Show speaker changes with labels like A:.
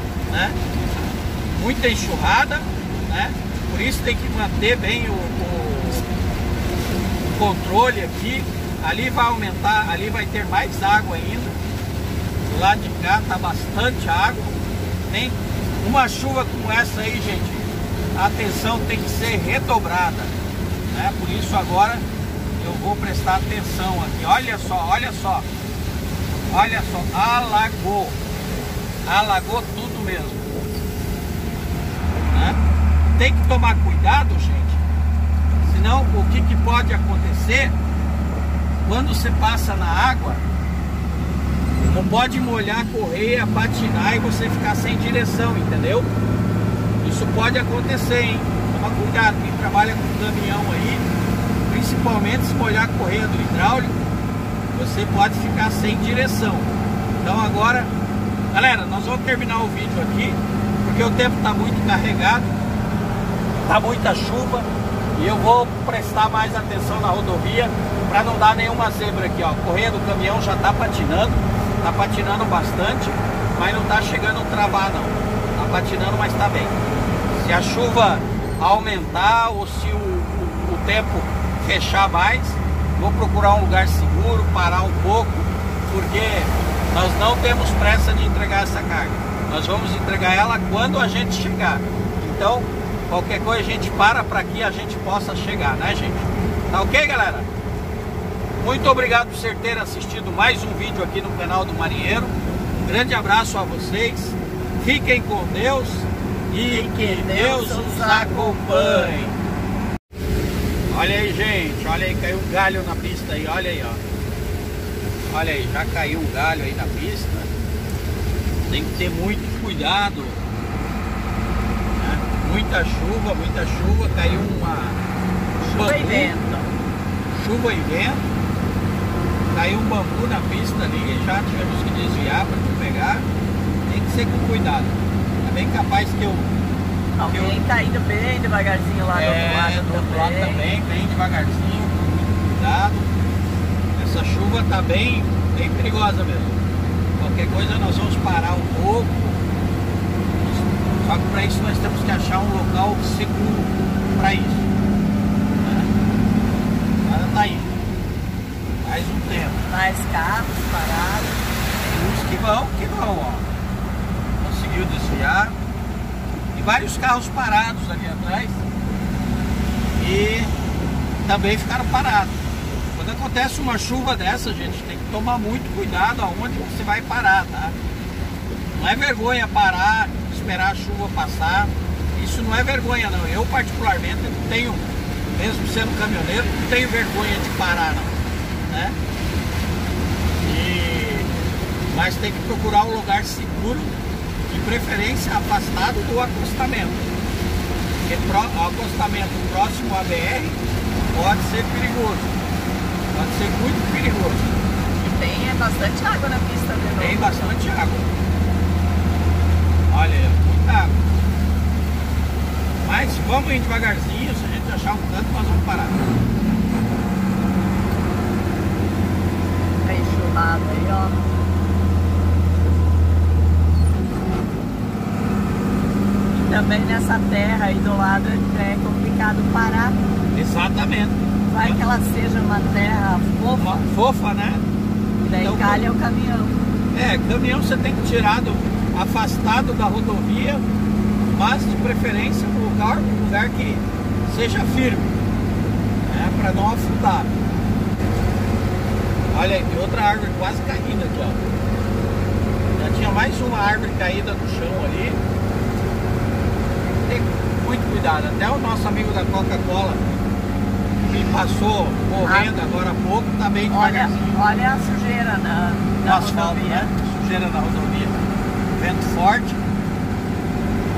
A: né? Muita enxurrada, né? Por isso tem que manter bem o, o, o controle aqui. Ali vai aumentar, ali vai ter mais água ainda. Lado de cá tá bastante água. Tem uma chuva como essa aí, gente. A atenção tem que ser redobrada. Né? Por isso agora eu vou prestar atenção aqui. Olha só, olha só. Olha só, alagou. Alagou tudo mesmo. Né? Tem que tomar cuidado, gente. Senão, o que, que pode acontecer quando você passa na água? Não pode molhar a correia, patinar e você ficar sem direção, entendeu? Isso pode acontecer, hein? Toma cuidado, quem trabalha com caminhão aí, principalmente se molhar a correia do hidráulico, você pode ficar sem direção. Então agora Galera, nós vamos terminar o vídeo aqui, porque o tempo está muito carregado, está muita chuva e eu vou prestar mais atenção na rodovia para não dar nenhuma zebra aqui, ó. Correia do caminhão já está patinando, está patinando bastante, mas não está chegando a travar não. Está patinando, mas está bem. Se a chuva aumentar ou se o, o, o tempo fechar mais, vou procurar um lugar seguro, parar um pouco, porque nós não temos pressa de entregar essa carga. Nós vamos entregar ela quando a gente chegar. Então, Qualquer coisa a gente para para que a gente possa chegar, né, gente? Tá ok, galera? Muito obrigado por ter assistido mais um vídeo aqui no canal do Marinheiro. Um grande abraço a vocês. Fiquem com Deus e que Deus os acompanhe. Olha aí, gente. Olha aí, caiu um galho na pista aí. Olha aí, ó. Olha aí, já caiu um galho aí na pista. Tem que ter muito cuidado muita chuva, muita chuva, caiu uma.
B: Chuva bambu, e vento.
A: Chuva e vento. Caiu um bambu na pista ali, já tivemos que desviar para não pegar. Tem que ser com cuidado. É bem capaz que eu.
B: Alguém está indo bem devagarzinho lá do
A: é,
B: outro lado.
A: Do outro lado também, bem devagarzinho, com muito cuidado. Essa chuva está bem, bem perigosa mesmo. Qualquer coisa nós vamos parar um pouco só que para isso nós temos que achar um local seguro para isso. Né? Agora tá aí. Mais um tempo.
B: Mais carros parados.
A: Uns que vão, que vão, ó. Conseguiu desviar. E vários carros parados ali atrás. E também ficaram parados. Quando acontece uma chuva dessa, gente, tem que tomar muito cuidado aonde você vai parar, tá? Não é vergonha parar esperar a chuva passar. Isso não é vergonha não. Eu particularmente não tenho, mesmo sendo caminhoneiro, não tenho vergonha de parar não. Né? E, mas tem que procurar um lugar seguro, de preferência afastado do acostamento. Porque acostamento próximo à BR pode ser perigoso. Pode ser muito perigoso.
B: E tem é bastante água na pista, né?
A: Tem bastante água. Olha, muita água. Mas vamos ir devagarzinho, se a gente achar um canto nós vamos parar.
B: Tá enxurrado aí, ó. E também nessa terra aí do lado é complicado parar.
A: Exatamente.
B: Vai que ela seja uma terra fofa. Uma
A: fofa, né?
B: E daí então, calha o caminhão.
A: É, caminhão você tem que tirar do, afastado da rodovia, mas de preferência um lugar, um lugar que seja firme, né, para não afundar. Olha aqui, outra árvore quase caindo aqui, ó. Já tinha mais uma árvore caída no chão ali. Tem muito cuidado. Até o nosso amigo da Coca-Cola que passou correndo ah. agora há pouco, tá bem devagarzinho.
B: Olha, olha a sujeira na, na asfalto, rodovia. Né?
A: Sujeira na rodovia vento forte,